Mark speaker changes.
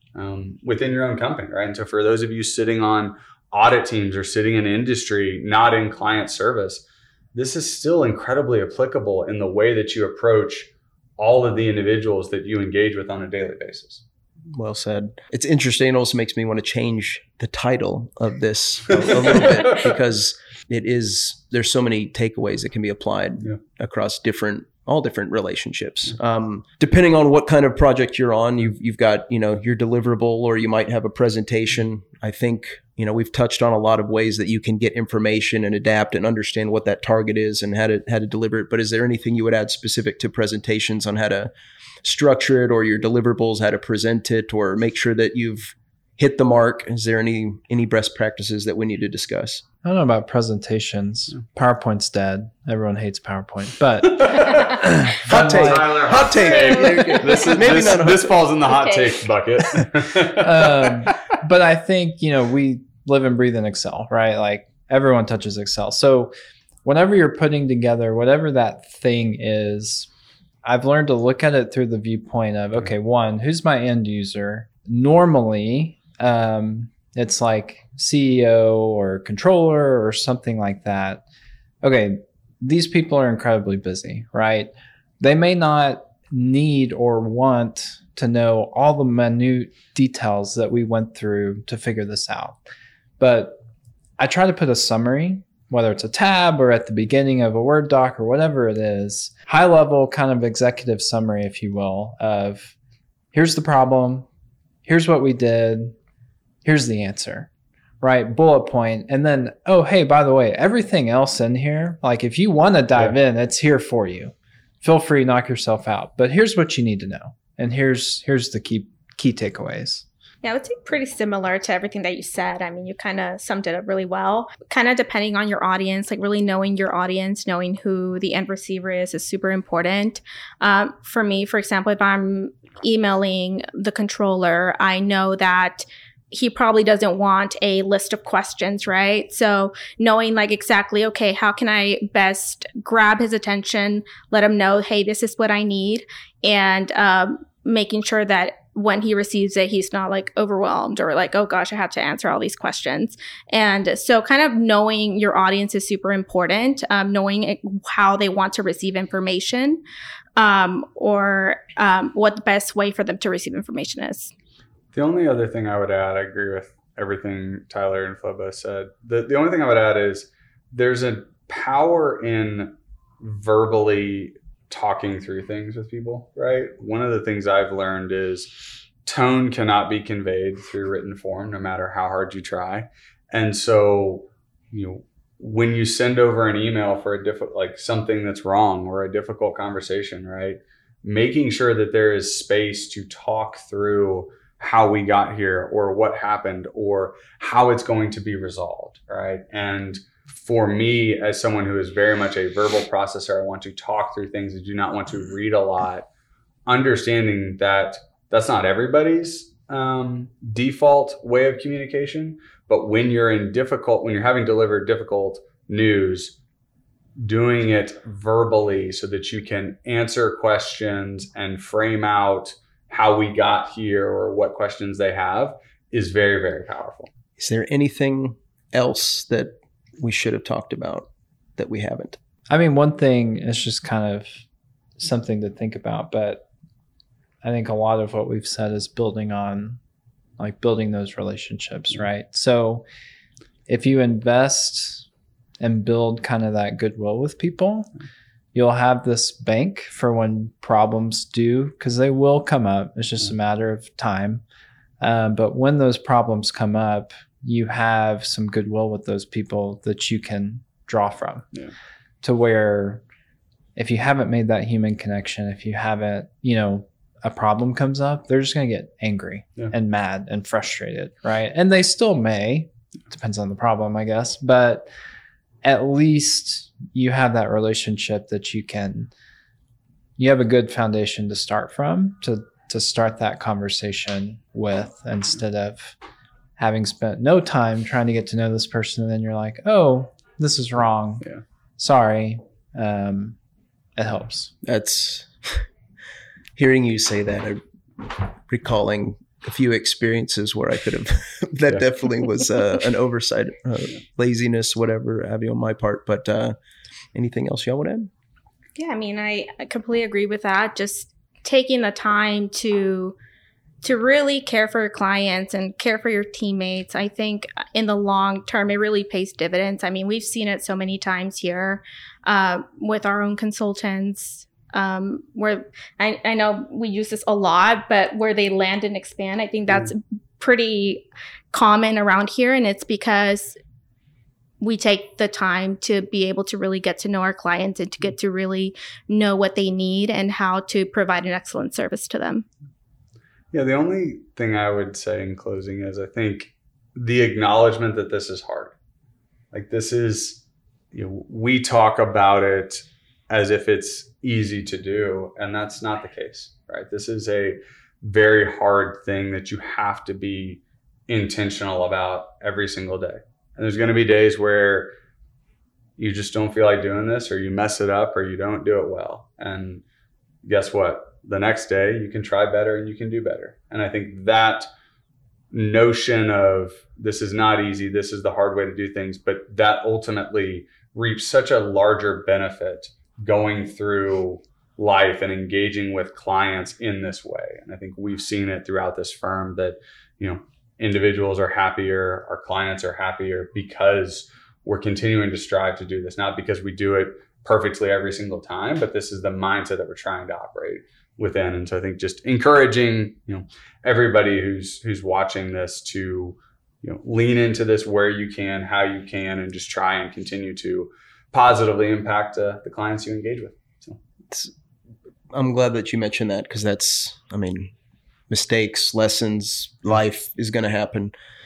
Speaker 1: um, within your own company, right? And so, for those of you sitting on audit teams or sitting in industry, not in client service, this is still incredibly applicable in the way that you approach all of the individuals that you engage with on a daily basis.
Speaker 2: Well said. It's interesting. It also makes me want to change the title of this a, a little bit because it is there's so many takeaways that can be applied
Speaker 1: Yeah.
Speaker 2: across different all different relationships. Um, depending on what kind of project you're on, you've you've got you know your deliverable, or you might have a presentation. I think you know we've touched on a lot of ways that you can get information and adapt and understand what that target is and how to how to deliver it. But is there anything you would add specific to presentations on how to structure it, or your deliverables, how to present it, or make sure that you've hit the mark? Is there any any best practices that we need to discuss?
Speaker 3: I don't know about presentations. PowerPoint's dead. Everyone hates PowerPoint, but
Speaker 2: Hot take.
Speaker 1: Tyler,
Speaker 2: Hot take.
Speaker 1: this is
Speaker 2: Maybe
Speaker 1: this,
Speaker 2: not
Speaker 1: this
Speaker 2: take.
Speaker 1: falls in the hot
Speaker 4: Okay.
Speaker 1: take bucket.
Speaker 3: um, but I think you know we live and breathe in Excel, right? Like everyone touches Excel. So whenever you're putting together whatever that thing is, I've learned to look at it through the viewpoint of okay, one, who's my end user? Normally, um, it's like CEO or controller or something like that. Okay, these people are incredibly busy, right? They may not need or want to know all the minute details that we went through to figure this out. But I try to put a summary, whether it's a tab or at the beginning of a Word doc or whatever it is, high level kind of executive summary, if you will, of here's the problem, here's what we did, here's the answer. Right, bullet point, and then oh hey, by the way, everything else in here, like if you want to dive in, it's here for you. Feel free, knock yourself out. But here's what you need to know, and here's here's the key key takeaways.
Speaker 4: Yeah, I would say pretty similar to everything that you said. I mean, you kind of summed it up really well. Kind of depending on your audience, like really knowing your audience, knowing who the end receiver is, is super important. Um, for me, for example, if I'm emailing the controller, I know that he probably doesn't want a list of questions, right? So knowing like exactly, okay, how can I best grab his attention, let him know, hey, this is what I need, and um, making sure that when he receives it, he's not like overwhelmed or like, oh gosh, I have to answer all these questions. And so, kind of knowing your audience is super important, um, knowing it, how they want to receive information um, or um, what the best way for them to receive information is.
Speaker 1: The only other thing I would add, I agree with everything Tyler and Flo said. The, the only thing I would add is there's a power in verbally talking through things with people, right? One of the things I've learned is tone cannot be conveyed through written form, no matter how hard you try. And so, you know, when you send over an email for a difficult, like something that's wrong or a difficult conversation, right? Making sure that there is space to talk through how we got here or what happened or how it's going to be resolved, right? And for me, as someone who is very much a verbal processor, I want to talk through things. I do not want to read a lot. Understanding that that's not everybody's um, default way of communication, but when you're in difficult, when you're having delivered difficult news, doing it verbally so that you can answer questions and frame out how we got here or what questions they have is very, very powerful.
Speaker 2: Is there anything else that we should have talked about that we haven't?
Speaker 3: I mean, one thing is just kind of something to think about, but I think a lot of what we've said is building on like building those relationships, right? So if you invest and build kind of that goodwill with people, you'll have this bank for when problems do, because they will come up. It's just a matter of time. Um, but when those problems come up, you have some goodwill with those people that you can draw from.
Speaker 1: Yeah.
Speaker 3: to where if you haven't made that human connection, if you haven't, you know, a problem comes up, they're just going to get angry
Speaker 1: Yeah.
Speaker 3: and mad and frustrated, right? And they still may, depends on the problem, I guess, but at least you have that relationship that you can you have a good foundation to start from to to start that conversation with instead of having spent no time trying to get to know this person and then you're like, "Oh, this is wrong.
Speaker 1: Yeah.
Speaker 3: Sorry." Um it helps.
Speaker 2: That's hearing you say that. I'm recalling a few experiences where I could have. that
Speaker 1: Yeah.
Speaker 2: definitely was uh, an oversight, uh, laziness, whatever have you on my part. But uh, anything else y'all want to add?
Speaker 4: Yeah, I mean, I I completely agree with that. Just taking the time to to really care for your clients and care for your teammates. I think in the long term, it really pays dividends. I mean, we've seen it so many times here uh, with our own consultants. Um, where I, I know we use this a lot, but where they land and expand, I think that's pretty common around here. And it's because we take the time to be able to really get to know our clients and to get to really know what they need and how to provide an excellent service to them.
Speaker 1: Yeah, the only thing I would say in closing is I think the acknowledgement that this is hard. Like this is, you know, we talk about it as if it's easy to do, and that's not the case, right? This is a very hard thing that you have to be intentional about every single day. And there's going to be days where you just don't feel like doing this, or you mess it up, or you don't do it well. And guess what? The next day you can try better and you can do better. And I think that notion of this is not easy, this is the hard way to do things, but that ultimately reaps such a larger benefit going through life and engaging with clients in this way. And I think we've seen it throughout this firm that, you know, individuals are happier, our clients are happier because we're continuing to strive to do this, not because we do it perfectly every single time, but this is the mindset that we're trying to operate within. And so I think just encouraging, you know, everybody who's who's watching this to, you know, lean into this where you can, how you can, and just try and continue to positively impact uh, the clients you engage with. So
Speaker 2: It's, I'm glad that you mentioned that because that's, I mean, mistakes, lessons, life is going to happen.